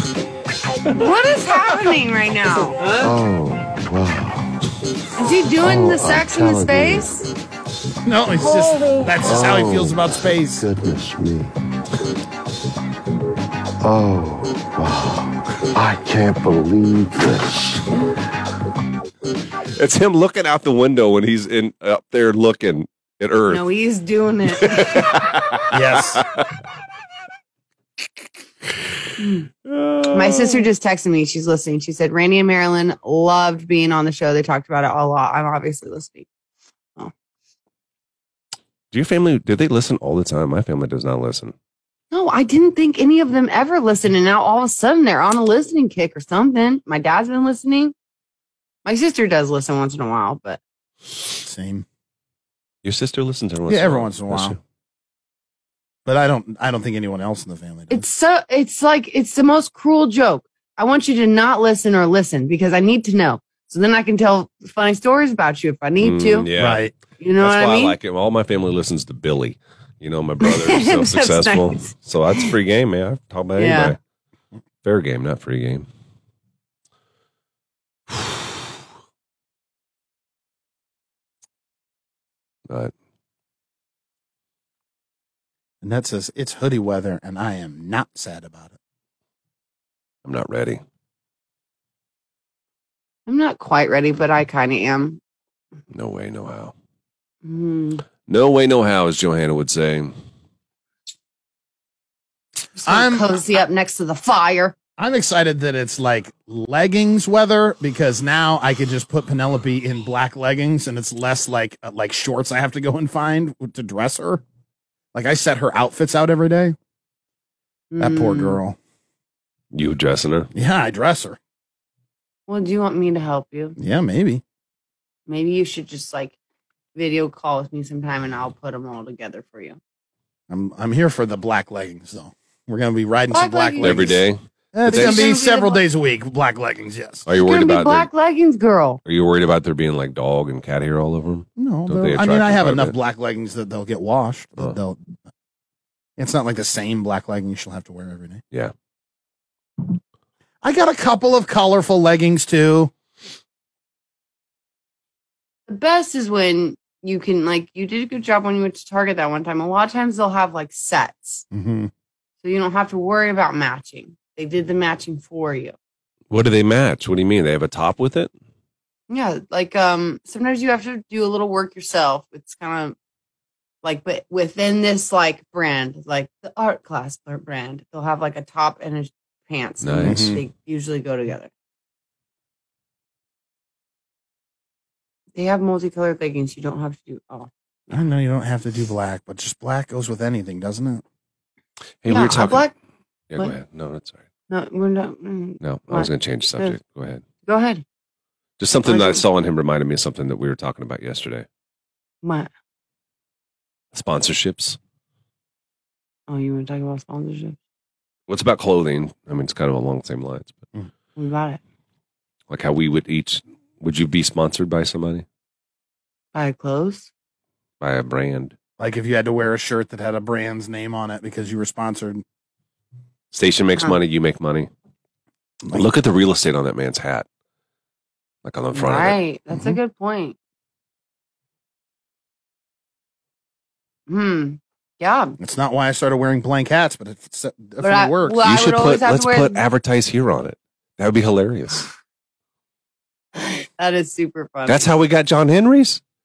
What is happening right now? Oh, wow. Is he doing Oh, the sex I'm in the telling you. space? No, it's just that's just how he Oh, feels about space. Goodness me. Oh, wow. I can't believe this. It's him looking out the window when he's in up there looking at Earth. No, he's doing it. yes. My sister just texted me. She's listening. She said Randy and Marilyn loved being on the show. They talked about it a lot. I'm obviously listening. Do your family do they listen all the time? My family does not listen. No, I didn't think any of them ever listened, and now all of a sudden they're on a listening kick or something. My dad's been listening. My sister does listen once in a while, but Same. Your sister listens every once Yeah, in a every while. once in a Does while. she? But I don't I don't think anyone else in the family. it's so it's like it's the most cruel joke. I want you to not listen or listen because I need to know. So then I can tell funny stories about you if I need Mm, to. yeah. Right. You know that's what why I mean? like it. All my family listens to Billy. You know, my brother is so That's successful. nice. So that's free game, man. I talk about Yeah. anybody. Fair game, not free game. But and that says it's hoodie weather, and I am not sad about it. I'm not ready. I'm not quite ready, but I kind of am. No way, no how. Mm. No way, no how, as Johanna would say. Just gonna cozy up next to the fire. I'm excited that it's like leggings weather because now I can just put Penelope in black leggings and it's less like uh, like shorts I have to go and find to dress her. Like I set her outfits out every day. That poor Mm. girl. You dressing her? Yeah, I dress her. Well, do you want me to help you? Yeah, maybe. Maybe you should just like video call with me sometime, and I'll put them all together for you. I'm I'm here for the black leggings though. We're gonna be riding some Black black leggings. leggings Every day? Eh, it's But gonna they- be several days a week. Black leggings, yes. Are you You're worried gonna be about there- black leggings, girl. Are you worried about there being like dog and cat hair all over them? No, Don't they though- I mean I attract have the enough carpet? black leggings that they'll get washed. That they'll. It's not like the same black leggings she'll have to wear every day. Yeah. I got a couple of colorful leggings too. The best is when you can like you did a good job when you went to Target that one time. A lot of times they'll have like sets, Mm-hmm. so you don't have to worry about matching. They did the matching for you. What do they match? What do you mean? They have a top with it? Yeah, like um sometimes you have to do a little work yourself. It's kind of like but within this like brand, like the art class br- brand, they'll have like a top and a pants. and Nice. They usually go together. They have multicolored leggings. You don't have to do all. I know you don't have to do black, but just black goes with anything, doesn't it? Hey, Yeah, we a were talking. black- yeah, what? go ahead. No, that's all right. No, we're not. mm, No, I was What? going to change the Good. subject. Go ahead. Go ahead. Just something that I saw in him reminded me of something that we were talking about yesterday. My, Sponsorships. oh, you want to talk about sponsorship? What's about clothing? I mean, it's kind of along the same lines, but What about it? like how we would each. Would you be sponsored by somebody Buy clothes? by a brand? Like if you had to wear a shirt that had a brand's name on it because you were sponsored. Station makes Huh. Uh-huh. money. You make money. Look at the real estate on that man's hat. Like on the front of it. Right. That's Mhm. a good point. Hmm. Yeah. It's not why I started wearing blank hats, but it se- definitely I- works. well, I you would should always put. have to Let's wear- put advertise here on it. That would be hilarious. That is super funny. That's how we got John Henry's.